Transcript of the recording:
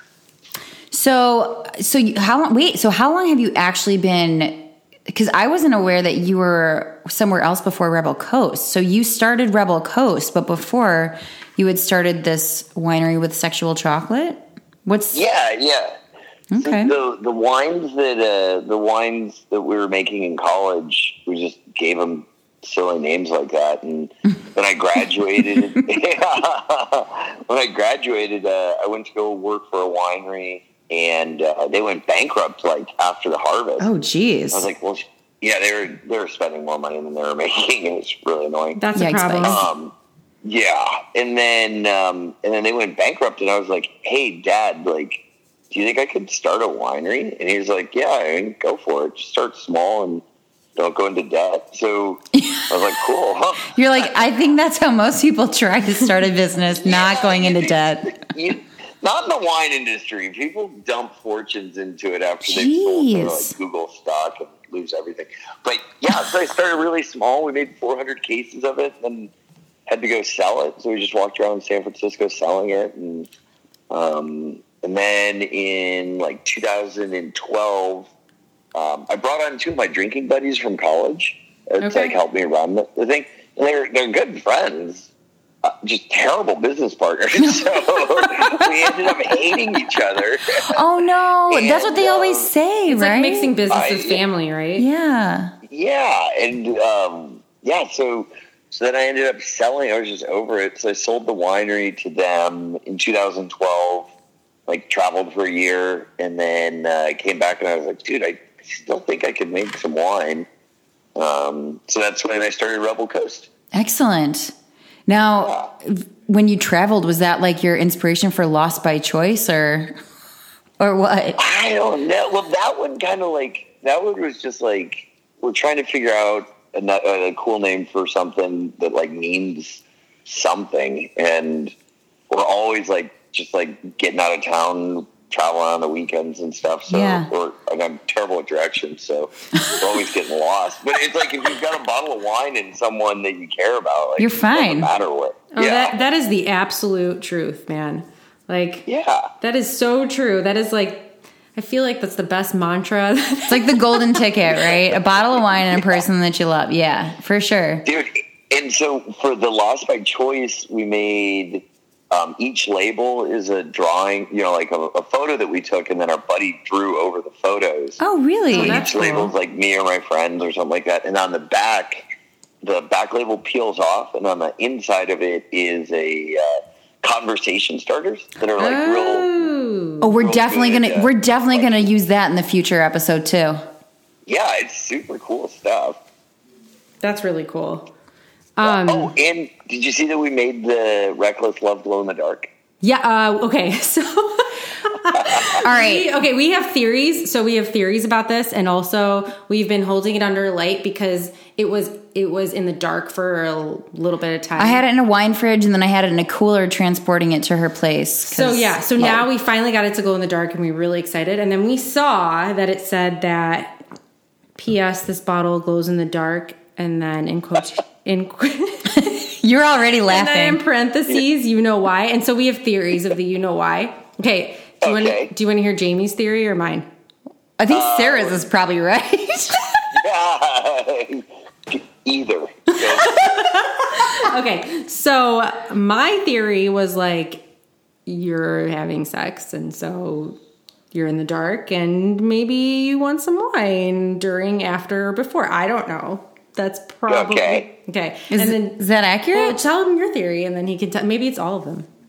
So so you, how long? Wait. So how long have you actually been? Because I wasn't aware that you were somewhere else before Rebel Coast. So you started Rebel Coast, but before you had started this winery with sexual chocolate. What's Yeah, yeah. So Okay. The the wines that uh, the wines that we were making in college, we just gave them silly names like that, and when I graduated, when I graduated, uh, I went to go work for a winery, and uh, they went bankrupt like after the harvest. Oh, geez. I was like, well, sh- yeah, they were they were spending more money than they were making, and it's really annoying. That's Yikes, a problem. buddy. Um, yeah, and then um, and then they went bankrupt, and I was like, "Hey, Dad, like, do you think I could start a winery?" And he was like, "Yeah, I mean, go for it. Just start small and don't go into debt." So I was like, "Cool." Huh? You're like, I think that's how most people try to start a business, not Yeah, going you into think- debt. you- not in the wine industry. People dump fortunes into it after they've sold their, Jeez. like Google stock and lose everything. But yeah, so I started really small. We made 400 cases of it and had to go sell it. So we just walked around San Francisco selling it. And, um, and then in like 2012, um, I brought on two of my drinking buddies from college uh, to Okay. like help me run the the thing. And they're they're good friends, uh, just terrible business partners. so we ended up hating each other. Oh no, And, that's what they um, always say, It's right? like mixing business I- with family, right? yeah. Yeah, and um, yeah, so so then I ended up selling. I was just over it, so I sold the winery to them in 2012. Like traveled for a year, and then uh, I came back, and I was like, dude, I still think I could make some wine. Um, so that's when I started Rebel Coast. Excellent. Now, when you traveled, was that like your inspiration for Lost by Choice, or or what? I don't know. Well, that one kind of like that one was just like we're trying to figure out a, no- a cool name for something that like means something, and we're always like just like getting out of town traveling on the weekends and stuff. So, Yeah. or, and I'm terrible at directions, so we're always getting lost. But it's like if you've got a bottle of wine and someone that you care about, like, You're It fine. doesn't matter what. Oh, yeah. that that is the absolute truth, man. Like yeah. that is so true. That is like I feel like that's the best mantra. It's like the golden ticket, right? A bottle of wine and a person that you love. Yeah, for sure. dude. And so for the lost by choice, we made um, each label is a drawing, you know, like a, a photo that we took, and then our buddy drew over the photos. Oh, really? Oh, each cool. label's like me or my friends or something like that. And on the back, the back label peels off, and on the inside of it is a uh, conversation starters that are like real. oh. oh, we're Real definitely good, gonna yeah. we're definitely gonna use that in the future episode too. Yeah, it's super cool stuff. That's really cool. Um, oh, and did you see that we made the Reckless Love Glow in the Dark? Yeah. Uh, okay. So All right. we- okay, we have theories. So we have theories about this, and also we've been holding it under light because it was it was in the dark for a little bit of time. I had it in a wine fridge and then I had it in a cooler transporting it to her place. 'cause- So yeah, so now we finally got it to glow in the dark, and we were really excited. And then we saw that it said that, "P.S. This bottle glows in the dark," and then in quote in. qu- You're already And then laughing. in parentheses, you know why. And so we have theories of the you know why. Okay. Do you Okay. want do you want to hear Jamie's theory or mine? I think Oh. Sarah's is probably right. Either. Okay. So my theory was like you're having sex and so you're in the dark and maybe you want some wine during, after, or before. I don't know. That's probably Okay. Okay. Is, and then is that accurate? well, tell him your theory and then he can tell maybe it's all of them.